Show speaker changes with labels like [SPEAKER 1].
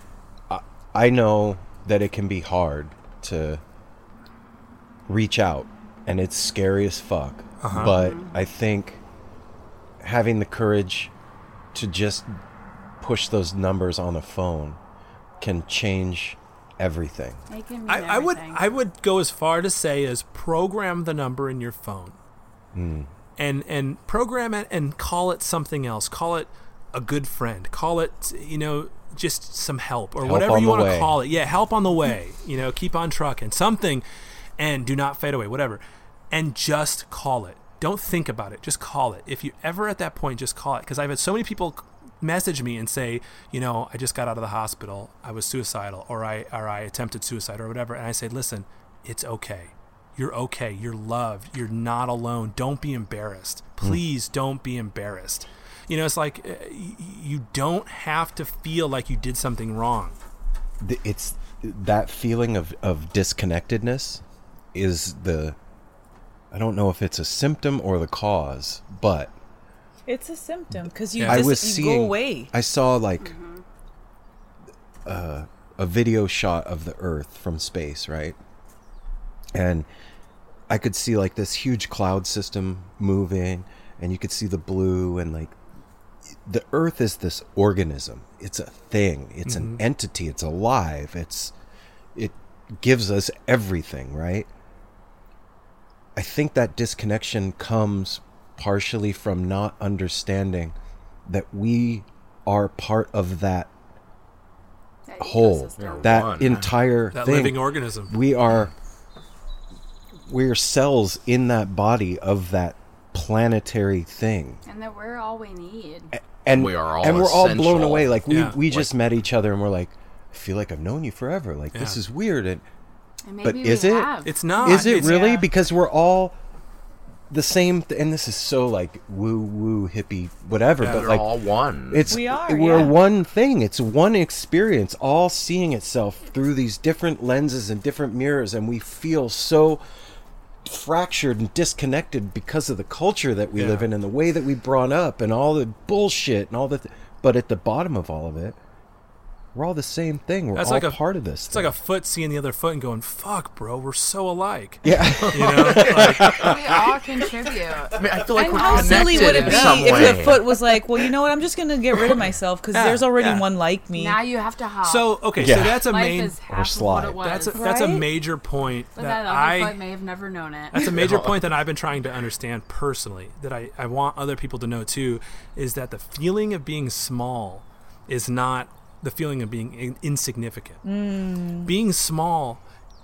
[SPEAKER 1] I, I know that it can be hard to reach out and it's scary as fuck.
[SPEAKER 2] Uh-huh.
[SPEAKER 1] But I think having the courage to just push those numbers on a phone can change everything.
[SPEAKER 3] It can mean
[SPEAKER 2] I, I would I would go as far to say as program the number in your phone
[SPEAKER 1] Mm.
[SPEAKER 2] and and program it and call it something else. Call it a good friend. Call it you know just some help or
[SPEAKER 1] Help
[SPEAKER 2] whatever
[SPEAKER 1] on
[SPEAKER 2] you
[SPEAKER 1] the
[SPEAKER 2] want to
[SPEAKER 1] way.
[SPEAKER 2] call it. Yeah, help on the way. You know, keep on trucking something, and do not fade away. Whatever, and just call it. Don't think about it. Just call it. If you ever at that point, just call it. Because I've had so many people message me and say, you know, I just got out of the hospital. I was suicidal, or I or I attempted suicide, or whatever. And I say, listen, it's okay. You're okay. You're loved. You're not alone. Don't be embarrassed. Please don't be embarrassed. You know, it's like uh, y- you don't have to feel like you did something wrong.
[SPEAKER 1] th- it's that feeling of, of disconnectedness is the I don't know if it's a symptom or the cause, but
[SPEAKER 4] It's a symptom because you
[SPEAKER 1] I
[SPEAKER 4] just
[SPEAKER 1] was
[SPEAKER 4] you
[SPEAKER 1] seeing
[SPEAKER 4] go away.
[SPEAKER 1] I saw like uh, a video shot of the Earth from space, right? And I could see like this huge cloud system moving, and you could see the blue and like the Earth is this organism. It's a thing. It's an
[SPEAKER 5] Mhm.
[SPEAKER 1] entity. It's alive. It's it gives us everything, right? I think that disconnection comes partially from not understanding that we are part of that, whole,
[SPEAKER 2] ecosystem.
[SPEAKER 1] that
[SPEAKER 2] One.
[SPEAKER 1] entire
[SPEAKER 2] That
[SPEAKER 1] thing.
[SPEAKER 2] living organism.
[SPEAKER 1] We are we're cells in that body of that planetary thing.
[SPEAKER 3] And that we're all we need.
[SPEAKER 1] And
[SPEAKER 6] We are all
[SPEAKER 1] and we're all blown
[SPEAKER 6] essential.
[SPEAKER 1] away. Like we
[SPEAKER 6] Yeah.
[SPEAKER 1] we just met each other and we're like, I feel like I've known you forever. Like this
[SPEAKER 6] Yeah.
[SPEAKER 1] is weird. And,
[SPEAKER 3] And
[SPEAKER 1] but
[SPEAKER 3] maybe
[SPEAKER 1] is
[SPEAKER 3] we
[SPEAKER 1] it?
[SPEAKER 3] have. It's
[SPEAKER 2] not.
[SPEAKER 1] Is it
[SPEAKER 2] It's-
[SPEAKER 1] really?
[SPEAKER 2] Yeah.
[SPEAKER 1] Because we're all the same. Th- and this is so like woo woo hippie whatever.
[SPEAKER 6] Yeah,
[SPEAKER 1] but
[SPEAKER 6] we're
[SPEAKER 1] like
[SPEAKER 6] all one.
[SPEAKER 1] It's
[SPEAKER 6] We are,
[SPEAKER 1] We're
[SPEAKER 6] yeah.
[SPEAKER 1] one thing. It's one experience, all seeing itself through these different lenses and different mirrors, and we feel so fractured and disconnected because of the culture that we live in and the way that we brought up and all the bullshit and all the. Th- but at the bottom of all of it, we're all the same thing. We're
[SPEAKER 2] That's
[SPEAKER 1] all
[SPEAKER 2] like a
[SPEAKER 1] part of this.
[SPEAKER 2] It's like a foot seeing the other foot and going, "Fuck, bro, we're so alike."
[SPEAKER 1] Yeah.
[SPEAKER 2] you know, like,
[SPEAKER 3] We all contribute. I,
[SPEAKER 6] mean, I feel
[SPEAKER 3] like
[SPEAKER 4] and how silly would it be if the foot was like, well, you know what? I'm just gonna get rid of myself because
[SPEAKER 2] Yeah,
[SPEAKER 4] there's already
[SPEAKER 2] yeah.
[SPEAKER 4] one like me.
[SPEAKER 3] Now you have to hop.
[SPEAKER 2] so okay, so that's a main That's a, that's a
[SPEAKER 3] Right?
[SPEAKER 2] major point
[SPEAKER 3] But
[SPEAKER 2] that,
[SPEAKER 3] that other
[SPEAKER 2] I
[SPEAKER 3] foot may have never known it.
[SPEAKER 2] That's a major point that I've been trying to understand personally, that I, I want other people to know too, is that the feeling of being small is not the feeling of being in- insignificant.
[SPEAKER 5] Mm.
[SPEAKER 2] Being small